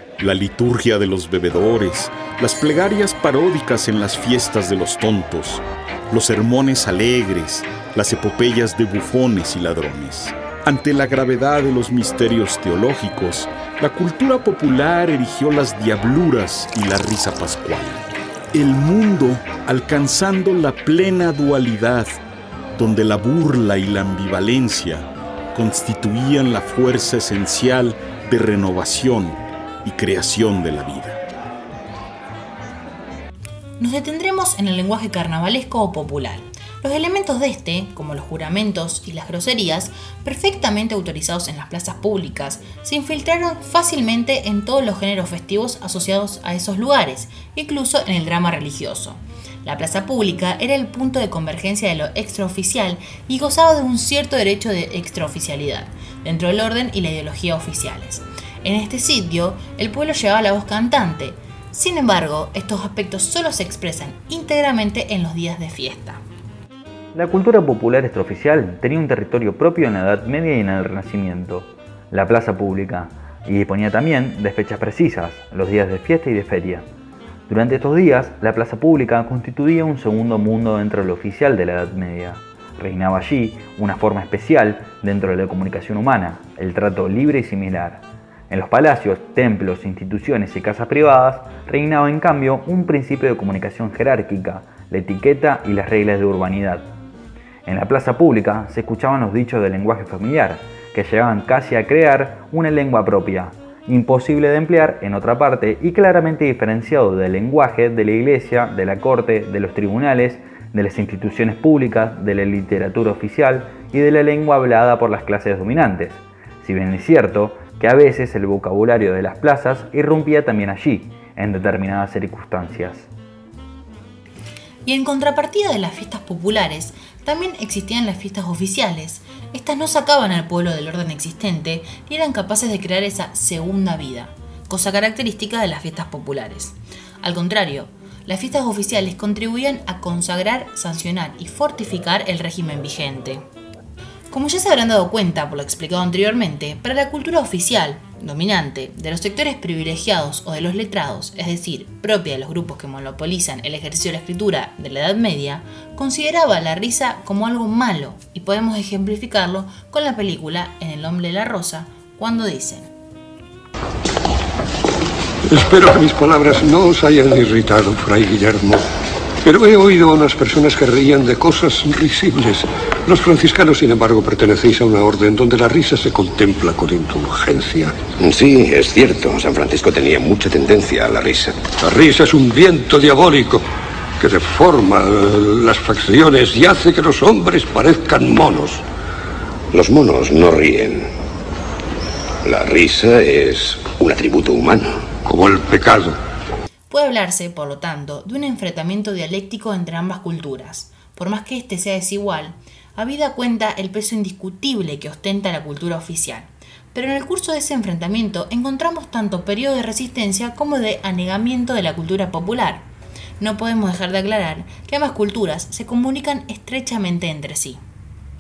la liturgia de los bebedores, las plegarias paródicas en las fiestas de los tontos, los sermones alegres, las epopeyas de bufones y ladrones. Ante la gravedad de los misterios teológicos, la cultura popular erigió las diabluras y la risa pascual. El mundo alcanzando la plena dualidad, donde la burla y la ambivalencia constituían la fuerza esencial de renovación y creación de la vida. Nos detendremos en el lenguaje carnavalesco o popular los elementos de este, como los juramentos y las groserías, perfectamente autorizados en las plazas públicas, se infiltraron fácilmente en todos los géneros festivos asociados a esos lugares, incluso en el drama religioso. La plaza pública era el punto de convergencia de lo extraoficial y gozaba de un cierto derecho de extraoficialidad, dentro del orden y la ideología oficiales. En este sitio, el pueblo llevaba la voz cantante. Sin embargo, estos aspectos solo se expresan íntegramente en los días de fiesta. La cultura popular extraoficial tenía un territorio propio en la Edad Media y en el Renacimiento, la plaza pública, y disponía también de fechas precisas, los días de fiesta y de feria. Durante estos días, la plaza pública constituía un segundo mundo dentro de lo oficial de la Edad Media. Reinaba allí una forma especial dentro de la comunicación humana, el trato libre y similar. En los palacios, templos, instituciones y casas privadas reinaba en cambio un principio de comunicación jerárquica, la etiqueta y las reglas de urbanidad. En la plaza pública se escuchaban los dichos del lenguaje familiar, que llegaban casi a crear una lengua propia, imposible de emplear en otra parte y claramente diferenciado del lenguaje de la iglesia, de la corte, de los tribunales, de las instituciones públicas, de la literatura oficial y de la lengua hablada por las clases dominantes. Si bien es cierto que a veces el vocabulario de las plazas irrumpía también allí, en determinadas circunstancias. Y en contrapartida de las fiestas populares, también existían las fiestas oficiales. Estas no sacaban al pueblo del orden existente y eran capaces de crear esa segunda vida, cosa característica de las fiestas populares. Al contrario, las fiestas oficiales contribuían a consagrar, sancionar y fortificar el régimen vigente. Como ya se habrán dado cuenta por lo explicado anteriormente, para la cultura oficial, dominante, de los sectores privilegiados o de los letrados, es decir, propia de los grupos que monopolizan el ejercicio de la escritura de la Edad Media, consideraba la risa como algo malo y podemos ejemplificarlo con la película En el hombre de la rosa, cuando dicen Espero que mis palabras no os hayan irritado, Fray Guillermo. Pero he oído a unas personas que reían de cosas risibles. Los franciscanos, sin embargo, pertenecéis a una orden donde la risa se contempla con indulgencia. Sí, es cierto. San Francisco tenía mucha tendencia a la risa. La risa es un viento diabólico que deforma las facciones y hace que los hombres parezcan monos. Los monos no ríen. La risa es un atributo humano. Como el pecado. Puede hablarse, por lo tanto, de un enfrentamiento dialéctico entre ambas culturas. Por más que éste sea desigual, habida cuenta el peso indiscutible que ostenta la cultura oficial. Pero en el curso de ese enfrentamiento encontramos tanto periodo de resistencia como de anegamiento de la cultura popular. No podemos dejar de aclarar que ambas culturas se comunican estrechamente entre sí.